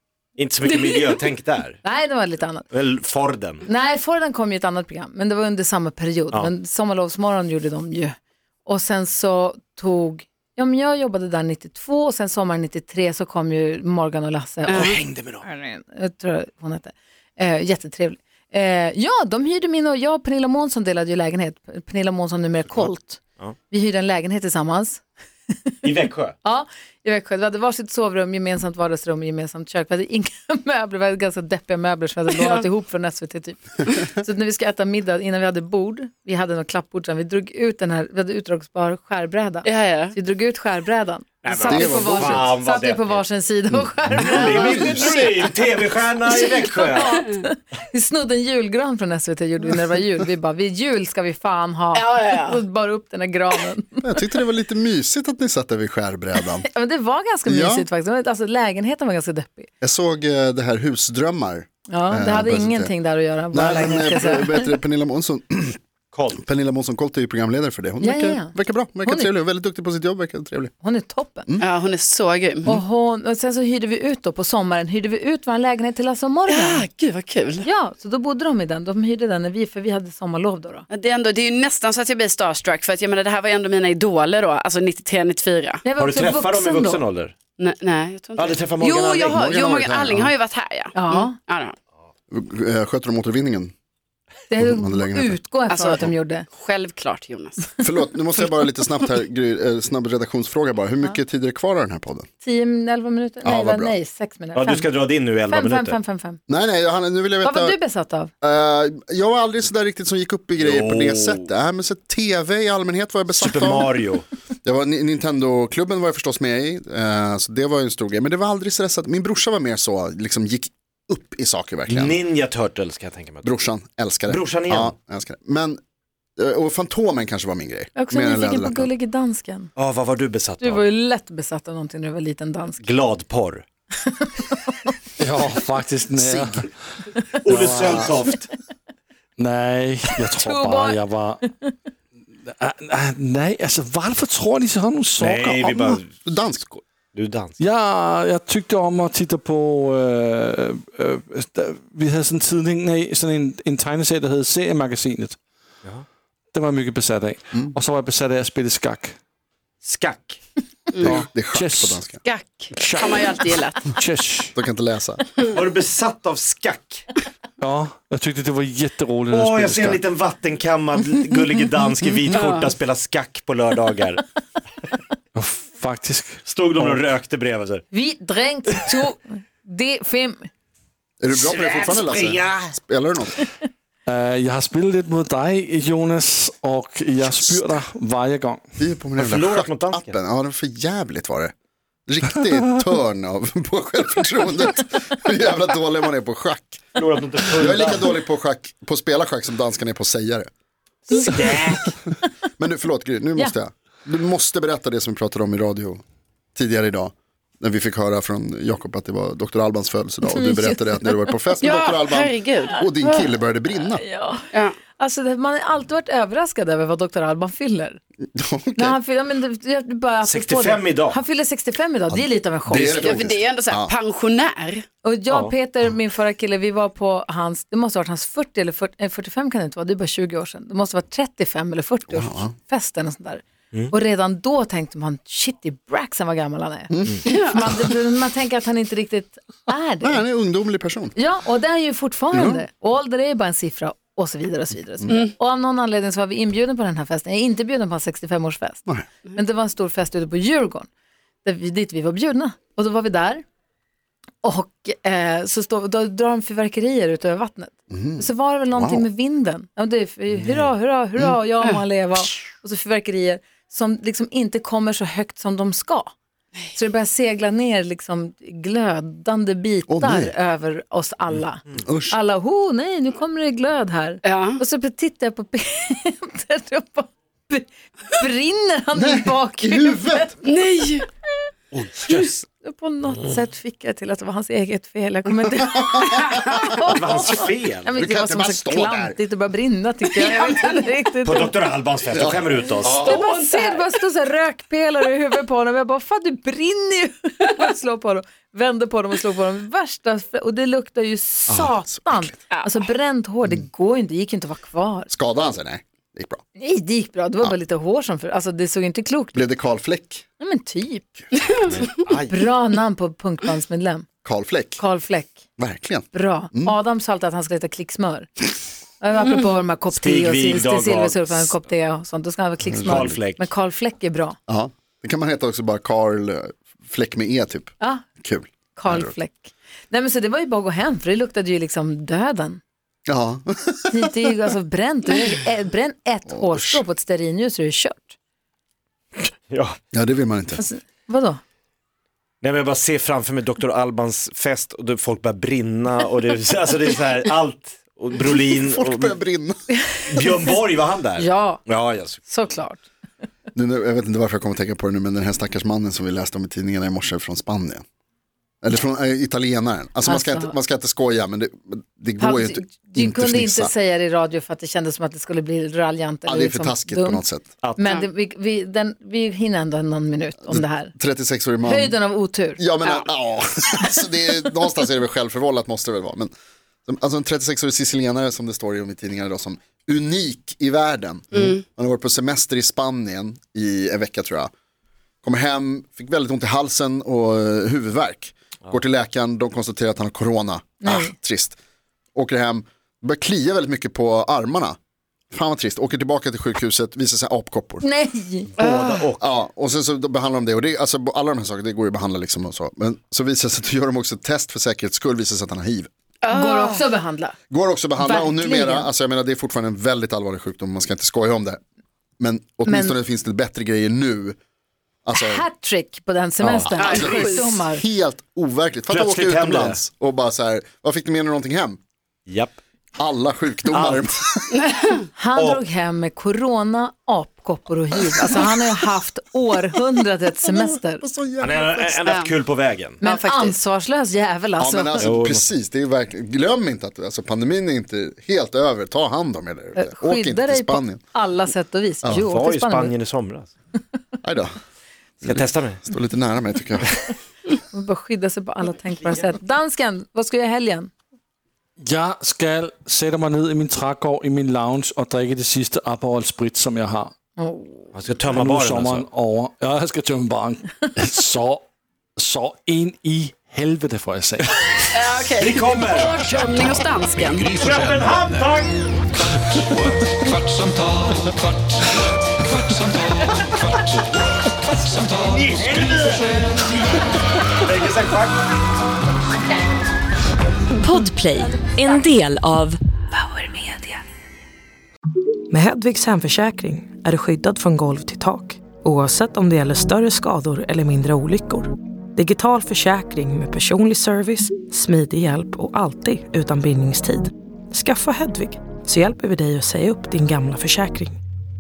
Inte så mycket miljötänk där. Nej, det var lite annat. Väl Forden. Nej, Forden kom ju i ett annat program, men det var under samma period. Ja. Men Sommarlovsmorgon gjorde de ju. Och sen så tog, ja men jag jobbade där 92 och sen sommaren 93 så kom ju Morgan och Lasse och Jag hängde med dem. jag tror hon hette. Eh, jättetrevlig. Eh, ja, de hyrde min och jag och Pernilla Månsson delade ju lägenhet. Pernilla Månsson numera Colt. Ja. Vi hyrde en lägenhet tillsammans. I Växjö. Ja, i Växjö. Vi hade varsitt sovrum, gemensamt vardagsrum och gemensamt kök. Vi hade inga möbler, vi hade ganska deppiga möbler som vi hade lånat ihop från SVT typ. Så att när vi ska äta middag, innan vi hade bord, vi hade något klappbord sen, vi drog ut den här, vi hade utdragsbar skärbräda. Ja, ja. Så vi drog ut skärbrädan. men Vi satt det vi på var fan varsin, vad satt vi på deppigt. varsin sida och skärbrädan. Det är min idol, tv-stjärna i Växjö. Vi snodde en julgran från SVT gjorde vi när det var jul. Vi bara, vid jul ska vi fan ha. Ja, ja, ja. Och bara upp den här granen. Jag tyckte det var lite mysigt att ni satt där vid skärbrädan. Ja, men det var ganska Ja. mysigt faktiskt. Alltså, lägenheten var ganska deppig. Jag såg eh, det här Husdrömmar. Ja, det Eh, hade precis. ingenting där att göra. Bara Nej, men, lägenhet, ska jag säga. eh, vad heter det, Pernilla Månsson Koll. Pernilla Månsson Colt är ju programledare för det. Hon Ja, verkar, ja, ja. verkar bra, verkar Hon är- trevlig, väldigt duktig på sitt jobb, verkar trevlig. Hon är toppen. Mm, ja hon är så grym. Och, hon, och sen så hyrde vi ut då på sommaren, hyrde vi ut vår lägenhet till Lasse och Morgan. Ah, gud vad kul. Ja, så då bodde de i den. De hyrde den när vi, för vi hade sommarlov då. då. Ja, Det är, ändå, det är ju nästan så att jag blir starstruck för att jag menar det här var ju ändå mina idoler då, alltså 93, 94. Jag var Har du också träffat dem då. i vuxen ålder? Nej, nej jag tror Ja, du inte träffar Morgan Jo, Alling. jag har, Morgan jo, har Morgan varit här, Alling ja. har ju varit här ja. Ja. ja, det har han. Eh, Sköter de återvinningen? Det de hade lägenheter. utgår jag Alltså- från att de gjorde. Självklart Jonas. Förlåt, nu måste jag bara lite snabbt här, Gry, eh, snabb redaktionsfråga bara. Hur mycket tid är det kvar av den här podden? 10-11 minuter? Ja, Nej, vad vad- bra. nej 6 minuter. Ja, du ska dra din nu i 11 5, minuter. 5, 5, 5, 5. Nej, nej, Johanna, nu vill jag Vad veta. var du besatt av? Eh, jag var aldrig sådär riktigt som gick upp i grejer på Jo. det sättet. Äh, men så tv i allmänhet var jag besatt Super av. Mario. Det var, Ni- Nintendo-klubben var jag förstås med i, eh, så det var ju en stor grej. Men det var aldrig sådär så att min brorsa var mer så, liksom gick upp i saker verkligen. Ninja Turtles kan jag tänka mig. Brorsan, älskade. Brorsan igen. Ja, älskade. Men, eh, och Fantomen kanske var min grej. Jag är också Mer än nyfiken på Läderlappan. Gullige Dansken. Ja, vad var du besatt Du av? var ju lätt besatt av någonting när du var liten dansk. Gladporr. Ja, faktiskt. Nej, Olle Söltoft. nej jag tror bara jag var... Ah, ah, Nej, alltså varför tror ni sådana saker Nej, vi om mig? bara... Dansk. Du dansar. Ja, jag tyckte om att titta på... øh, øh, der- vi hade sådan en tidning, nej, sådan en, en tegneserie, der hed Seriemagasinet. Den var jag mycket besatt av. Mm. Och så var jag besatt av att spela schack. Skack. Mm. Det, det är schack Chess. på danska. Gack har man ju alltid gillat. Chess. De kan inte läsa. Var du besatt av skack? Ja, jag tyckte det var jätteroligt att Åh, spela jag ser en schack. liten vattenkammad gullige dansk i Mm. vit skjorta spela skack på lördagar. Ja, Faktiskt. Stod de och rökte bredvid sig. Vi dränkt to de fem. Är du bra på det fortfarande Lasse? Spelar du något? Eh, jag har spelat lite mot dig, Jonas, och jag spyr dig varje gång. Vi är på min förlorat jävla mot dansken. schackappen. Ja, det var för jävligt var det. Riktig törn av på självförtroendet. Hur jävla dålig man är på schack. Förlorat mot en Jag är full lika dålig på, schack, på att spela schack som danskarna är på att säga det. Men nu, förlåt Gry, nu måste jag. Du måste berätta det som vi pratade om i radio tidigare idag. När vi fick höra från Jakob att det var Dr. Albans födelsedag och du berättade att när du var på fest med Ja, Dr. Alban herregud. och din kille började brinna. Ja. Alltså det- man har alltid varit överraskad över vad Dr. Alban fyller. Okej. När han fyller, men det, jag bara apropå 65 det. idag. Han fyller 65 idag, det är lite av en chock. Det är det Ja, för faktiskt. det är ändå så här, Ja. pensionär. Och jag och Peter, min förra kille, vi var på hans, det måste ha varit hans 40 eller 40, eh, 45 kan det inte vara, det är bara 20 år sedan. Det måste ha varit 35 eller 40 års festen och sånt där. Mm. Och redan då tänkte man, shit i braxen vad gammal han är. Mm. För Man, man tänker att han inte riktigt är det. Nej, han är en ungdomlig person. Ja, och det är ju fortfarande. Och ålder är bara en siffra och så vidare och så vidare. Och, så vidare. Mm. och av någon anledning så var vi inbjuden på den här festen. Jag är inte bjuden på hans 65-årsfest. Men det var en stor fest ute på Djurgården, där vi, dit vi var bjudna. Och då var vi där. Och eh, så står, då drar de fyrverkerier ut över vattnet. Så var det väl någonting Mm. Wow. Mm. med vinden. Ja, men det är, för- hurra, hurra, hurra, ja må han leva. Och så fyrverkerier som liksom inte kommer så högt som de ska. Så det börjar segla ner liksom glödande Åh, bitar nej. Mm. över oss alla. Usch. Alla, ho nej nu kommer det glöd här. Ja. Och så tittar jag på Peter och bara, "B- brinner han i bakhuvudet? Nej, Och På något sätt fick jag till att det var hans eget fel. Jag kommer inte ihåg. Det var hans Alltså, fel. Nej, men kan Det var inte som bara så stå klantigt och bara brinna tycker jag. Jag vet inte riktigt. På Dr. Albans fest, de skämmer ut oss. Jag bara ser det bara stå så här rökpelare i huvudet på honom. Jag bara, fan du brinner ju. Jag slår på honom, vänder på honom och slår på honom. Värsta, och det luktar Ah, ju satan. Alltså bränt hår, det Mm. går ju inte, det gick ju inte att vara kvar. Skadade han sig? Nej, det gick bra. Nej, det gick bra, det var bara lite hår som för... Alltså det såg inte klokt ut. Blev det Karl Fläck? Nej men typ. Aj, Mm, Bra namn på punkbandsmedlem. Karl Fläck. Karl Fläck, Verkligen. bra. Mm. Adam sa alltid att han skulle heta klicksmör. Mm. Apropå de här kopp te och Stigvig, Dag Stig Hag. Silversurfaren, kopp te och sånt, då ska han vara klicksmör. Karl Fläck. Men Karl Fläck är bra. Ja. Det kan man heta också bara Karl eh, Fläck med E typ. Ja, Kul. Karl Fläck. Nej men så det var ju bara att gå hem för det luktade ju liksom döden. Ja, Det är ju alltså bränt, det är- bränn ett hårstrå på ett stearinljus så är det kört. Ja. ja det vill man inte. Alltså, vadå? Nej men jag bara ser framför mig Dr. Albans fest och då folk börjar brinna och det, alltså det är så här allt. Och Brolin och Folk börjar brinna. Björn Borg, var han där? Ja, Ja, jag ser- såklart. Nu, nu, jag vet inte varför jag kommer att tänka på det nu, men den här stackars mannen som vi läste om i tidningarna i morse från Spanien. Eller från äh, italienaren. Alltså, man, ska Alltså. inte, man ska inte skoja, men det, men det går ju inte. du inte kunde fnissa. inte säga det i radio för att det kändes som att det skulle bli raljant. ja, eller det är för liksom taskigt dumt. på något sätt. Men det, vi, vi, den, vi hinner ändå någon minut om det här. 36-årig man. Höjden av otur. Ja, men ja. ja. alltså, det är, någonstans är det väl självförvållat måste det väl vara. Men, som- alltså en 36-årig sicilianare som det står om i tidningarna idag som unik i världen. Han har varit på semester i Spanien i en vecka tror jag. Kommer hem, fick väldigt ont i halsen och eh, huvudvärk. Går till läkaren, de konstaterar att han har corona. Ah, trist. åker hem, börjar klia väldigt mycket på armarna. Fan vad trist, åker tillbaka till sjukhuset, visar sig ha apkoppor. Nej! Båda och. Ja, och sen så behandlar de det. Och det alltså, alla de här sakerna, det går ju att behandla liksom och så. Men så visar det sig, att gör de också ett test för säkerhets skull, visar det sig att han har hiv. Går också att behandla. Går också att behandla och Verkligen. numera, alltså jag menar det är fortfarande en väldigt allvarlig sjukdom, man ska inte skoja om det. Men åtminstone finns det bättre grejer nu. Alltså, Hattrick på den semestern. Ja. Ja. Sjukdomar. helt overkligt. Fatta att åka Plötsligt händer utomlands och bara så här, vad fick ni med er någonting hem? Japp. Alla sjukdomar. Allt. Han drog hem med corona, apkoppor och hiv. Alltså han har ju haft århundradets semester. Så Han jävla... är ändå haft kul på vägen. Men faktiskt. ansvarslös jävel Ja alltså. men Jo. alltså precis, det är verkligen, glöm inte att alltså, pandemin är inte helt över, ta hand om er där ute. alltså, Åk Skydda inte till dig på Spanien. alla sätt och vis. jo, åk Var till i Spanien. Spanien i somras. Aj då, Ska jag testa mig? stå lite nära mig tycker jag. Man bara skydda sig på alla tänkbara sätt. Dansken, vad ska jag göra i helgen? Jeg skal sætte mig ned i min trægård i min lounge og drikke det sidste Aperol Sprit, som jeg har. Jag ska Og tömma nu er baren sommeren alltså. altså. over. Ja, jeg skal tømme baren. så, så ind i helvede, får jeg sagt. Ja, okej. Vi kommer! Körning hos dansken. Gry Forssell med vänner. Kvartsamtal, kvart, kvartsamtal, kvart, kvartsamtal hos Gry Forssell med vänner. Podplay, en del av Power Media. Med Hedvigs hemförsäkring är du skyddad från golv till tak oavsett om det gäller större skador eller mindre olyckor. Digital försäkring med personlig service, smidig hjälp och alltid utan bindningstid. Skaffa Hedvig så hjälper vi dig att säga upp din gamla försäkring.